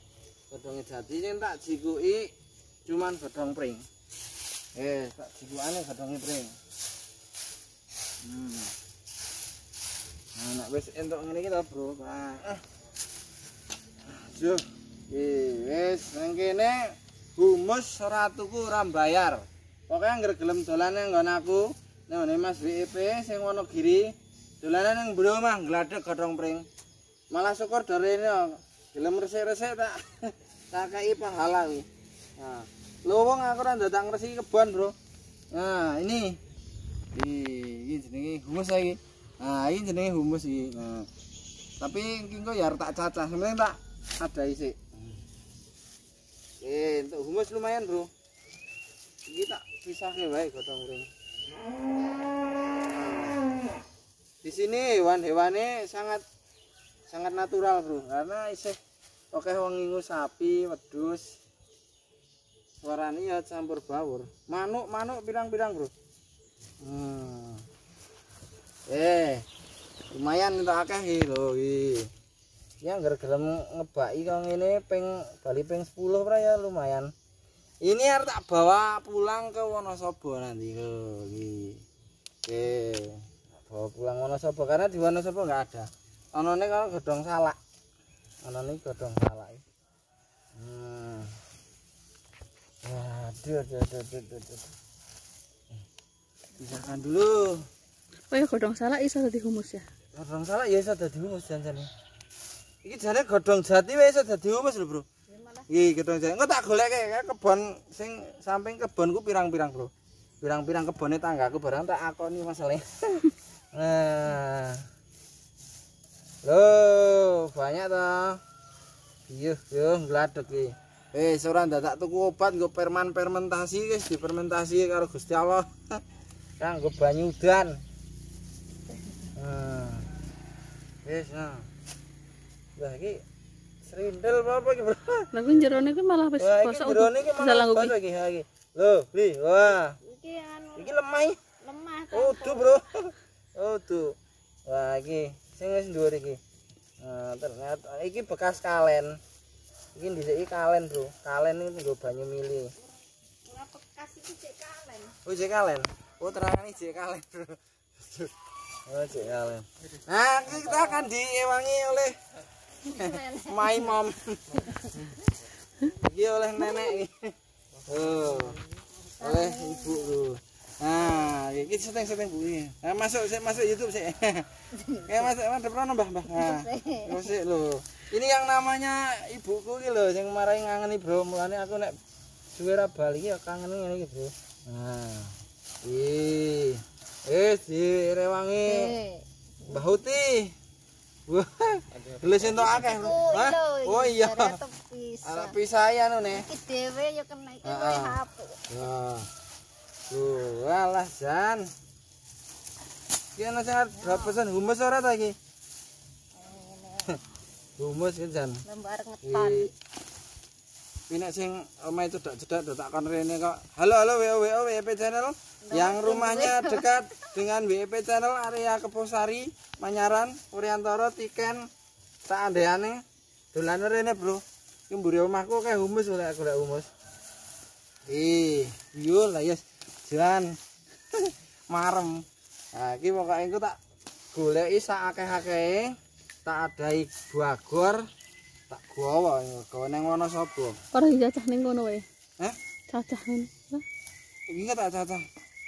godong jati ini tak jikui cuman godong pring Eh, tak jiguane gadonge pring. Hmm. Nah, nek wis entuk ngene iki to, Bro. Nah. Eh, wis nang kene humus ora tuku ora bayar. Pokoke anggere gelem dolane nggon aku, nang Mas WIP sing Wonogiri, dolane nang mbro mah gladhek godhong pring. Malah syukur dari ini gelem resik-resik tak tak kei pahala kuwi. Nah. Lho wong aku ora ndadak ngresi kebon, Bro. Nah, ini. Ini jenenge humus iki. Nah, ini jenenge humus iki. Nah. Tapi iki kok ya tak cacah, sebenarnya tak ada isi. Eh, untuk humus lumayan, Bro. Iki tak pisahke wae godhong ring. Di sini hewan-hewane sangat sangat natural, Bro. Karena isih oke wong sapi, wedhus, suaranya ya campur bawur manuk manuk pirang-pirang bro hmm. eh lumayan itu akeh lho ya ngger gelem ngebaki kok ngene ping bali ping 10 pra ya lumayan ini harus tak bawa pulang ke Wonosobo nanti lho iki oke bawa pulang Wonosobo karena di Wonosobo enggak ada onone kalau gedong salak onone gedong salak hmm. Aduh, aduh, aduh, aduh, aduh, aduh. Pisahkan dulu. Oh ya godong salak iso dadi humus ya. Godong salak ya iso dadi humus janjane. Iki jane godong jati wae iso dadi humus lho, Bro. Iki jati. Engko tak goleke kebon sing samping kebonku pirang-pirang, Bro. Pirang-pirang kebone tanggaku barang tak akoni masalahe. nah. Loh, banyak toh. Iya, yo ngladek iki. Eh, seorang dadak tuku obat nggo perman fermentasi guys, difermentasi karo Gusti Allah. Kanggo banyu udan. Nah. Wis, nah. Lah iki serindel apa iki, Bro? Lah kuwi jerone kuwi malah wis bosok. Iki jerone iki malah bosok iki, ha iki. Loh, Bli, wah. Iki anu Iki lemah. lemah. Oh, tuh, Bro. Oh, tuh. Wah, iki sing wis dhuwur iki. Nah, ternyata iki bekas kalen. Iki dhisik kalen, Bro. Kalen iki nggo banyu mili. Ora bekas iki cek kalen. Oh, jek kalen. Oh, terangane jek kalen, Bro. Oh, jek kalen. Nah, kita akan diewangi oleh my mom. Iki oleh nenek iki. Oh. Oleh ibu tuh. Nah, iki seteng-seteng Bu iki. Nah, masuk sik masuk YouTube sik. Kayak masuk madhep rono, Mbah, Mbah. Nah, musik lho. Ini yang namanya ibuku iki lho sing marahi ngangeni, Bro. Mulane aku nek suwe ra bali iki ya kangen ngene iki, Bro. Nah. Ih. Wis direwangi Mbah Uti. Wah, lho sing tok akeh. Hah? Oh iya. Arep pisah ya anu nih. Iki dhewe ya kena iki wae HP. Nah. Tuh, alah Jan. Ki ana sing arep pesen humus ora ta iki? Humus kan Jan. Lembar ngetan. Iki Pinek sing omahe cedak-cedak do tak kon rene kok. Halo halo WO WO WP channel. Yang rumahnya dekat dengan WP channel area Keposari, Manyaran, Uriantoro, Tiken, tak andeane. Dolan rene, Bro. Ki mburi omahku kayak humus oleh golek humus. Ih, yo lah yes. Jan. Marem. Nah, iki pokoke engko tak goleki sak akeh-akehe, tak adai bagor, tak gawa gawa nang Wonosobo. Ora dijajah ning kono wae. Hah? Cacah ngono. Lah, Iki enggak tak cacah.